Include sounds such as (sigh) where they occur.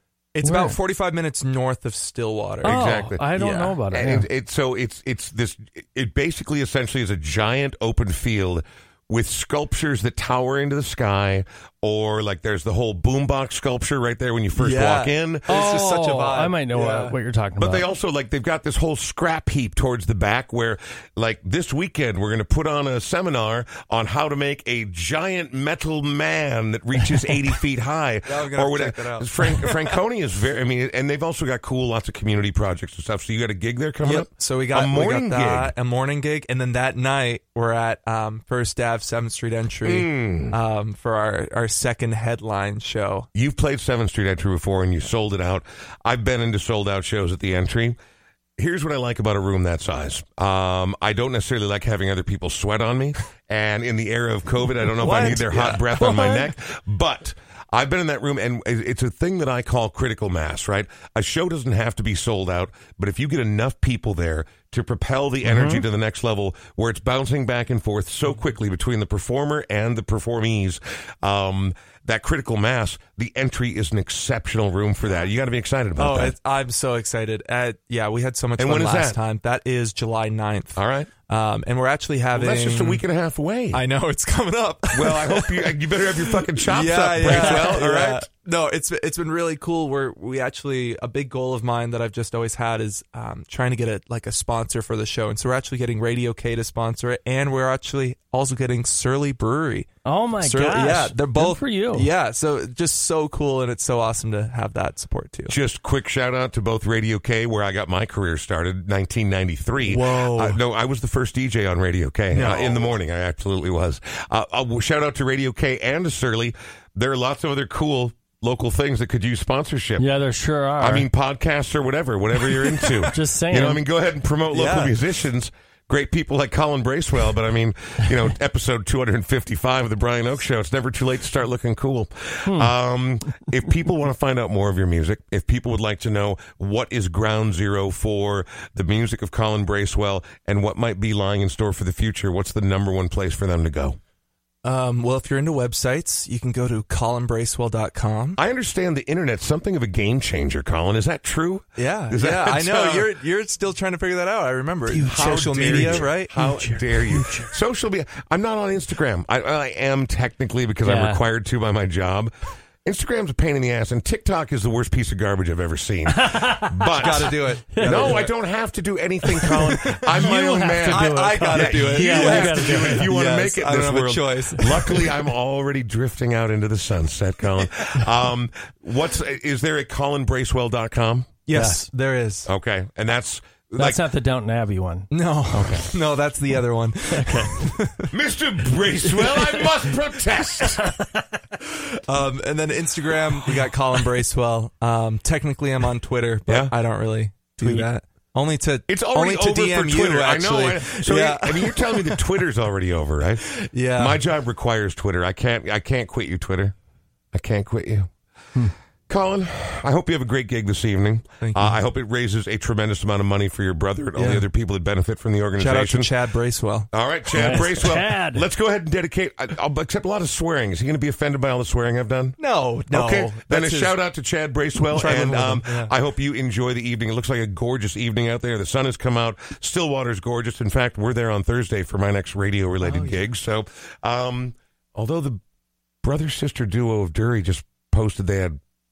It's Where? about 45 minutes north of Stillwater. oh, exactly. I don't Yeah. know about it. And yeah. it, it, so it's it's this. It basically essentially is a giant open field with sculptures that tower into the sky, or like there's the whole boombox sculpture right there when you first Yeah. walk in. It's just such a Oh, vibe. I might know Yeah. what, what you're talking about. But about. they also like they've got this whole scrap heap towards the back where like this weekend we're going to put on a seminar on how to make a giant metal man that reaches (laughs) 80 feet high Yeah, I'm gonna have to whatever. check that out. Frank, (laughs) Franconia is very I mean and they've also got cool lots of community projects and stuff. So you got a gig there coming Yep. up? So we got a morning we got that, gig. a morning gig, and then that night we're at um, First Ave Seventh Street Entry Hmm. um, for our our second headline show. You've played 7th Street Entry before and you sold it out. I've been into sold out shows at the entry. Here's what I like about a room that size. Um, I don't necessarily like having other people sweat on me. And in the era of COVID, I don't know if I need their Yeah. hot breath on my neck. But I've been in that room, and it's a thing that I call critical mass, right? A show doesn't have to be sold out, but if you get enough people there to propel the energy to the next level where it's bouncing back and forth so quickly between the performer and the performees, um, that critical mass, the entry is an exceptional room for that. You got to be excited about Oh, that. I'm so excited! Uh, yeah, we had so much And fun last that? time. That is July 9th. All right. Um, and we're actually having. Well, that's just a week and a half away. I know it's coming up. well, I hope you you better have your fucking chops (laughs) yeah, up, yeah, Bracewell. All yeah. right. No, it's it's been really cool. We're we actually a big goal of mine that I've just always had is um, trying to get a like a sponsor for the show, and so we're actually getting Radio K to sponsor it, and we're actually also getting Surly Brewery. oh my Surly, gosh! yeah, they're Good both for you. Yeah, so just so cool, and it's so awesome to have that support too. Just quick shout out to both Radio K, where I got my career started, 1993. Whoa. Uh, no, I was the first DJ on Radio K uh, in the morning. I absolutely was. Uh, uh, shout out to Radio K and to Surly. There are lots of other cool local things that could use sponsorship. Yeah, there sure are. I mean, podcasts or whatever, whatever you're into. (laughs) Just saying. You know, I mean, go ahead and promote local Yeah. musicians. Great people like Colin Bracewell, but I mean, you know, (laughs) episode 255 of the Brian Oake Show. It's never too late to start looking cool. Um, if people want to find out more of your music, if people would like to know what is ground zero for the music of Colin Bracewell and what might be lying in store for the future, what's the number one place for them to go? Um, well, if you're into websites, you can go to colinbracewell.com. I understand the internet's something of a game changer, Colin. Is that true? Yeah, Is yeah, that, I (laughs) know uh, you're you're still trying to figure that out. I remember How social media, you. right? How dare you? Social media. I'm not on Instagram. I, I am technically because I'm required to by my job. Instagram's a pain in the ass, and TikTok is the worst piece of garbage I've ever seen. (laughs) But Gotta do it. (laughs) Gotta no, do I it. don't have to do anything, Colin. I'm my You own have man. to do it, I- I gotta Yeah, do it. You Yeah, you have gotta do do it it. if you want to Yes, make it I in don't this have a choice. (laughs) Luckily, I'm already drifting out into the sunset, Colin. Um, what's is there at colinbracewell.com? Yes, there is. Okay, and that's. That's like not the Downton Abbey one. No, okay, (laughs) no, that's the other one. (laughs) Mr. Bracewell, I must protest. (laughs) Um, and then Instagram, we got Colin Bracewell. Um, technically, I'm on Twitter, but Yeah? I don't really do Tweet. that. Only to It's already only to over DM for Twitter. you. Actually, I know. I, so yeah, I mean, you're telling me that Twitter's already over, right? yeah. My job requires Twitter. I can't. I can't quit you, Twitter. I can't quit you. Hmm. Colin, I hope you have a great gig this evening. Thank Uh. I hope it raises a tremendous amount of money for your brother and all the other people that benefit from the Shout organization. out to Chad Bracewell. All right, Chad Yes, Bracewell. Chad. Let's go ahead and dedicate. I- I'll accept a lot of swearing. Is he going to be offended by all the swearing I've done? No, no. okay, then a his- shout out to Chad Bracewell, Try and um, yeah. I hope you enjoy the evening. It looks like a gorgeous evening out there. The sun has come out. Stillwater's gorgeous. In fact, we're there on Thursday for my next radio related Oh, yeah. gig. So, um, although the brother sister duo of Durry just posted they had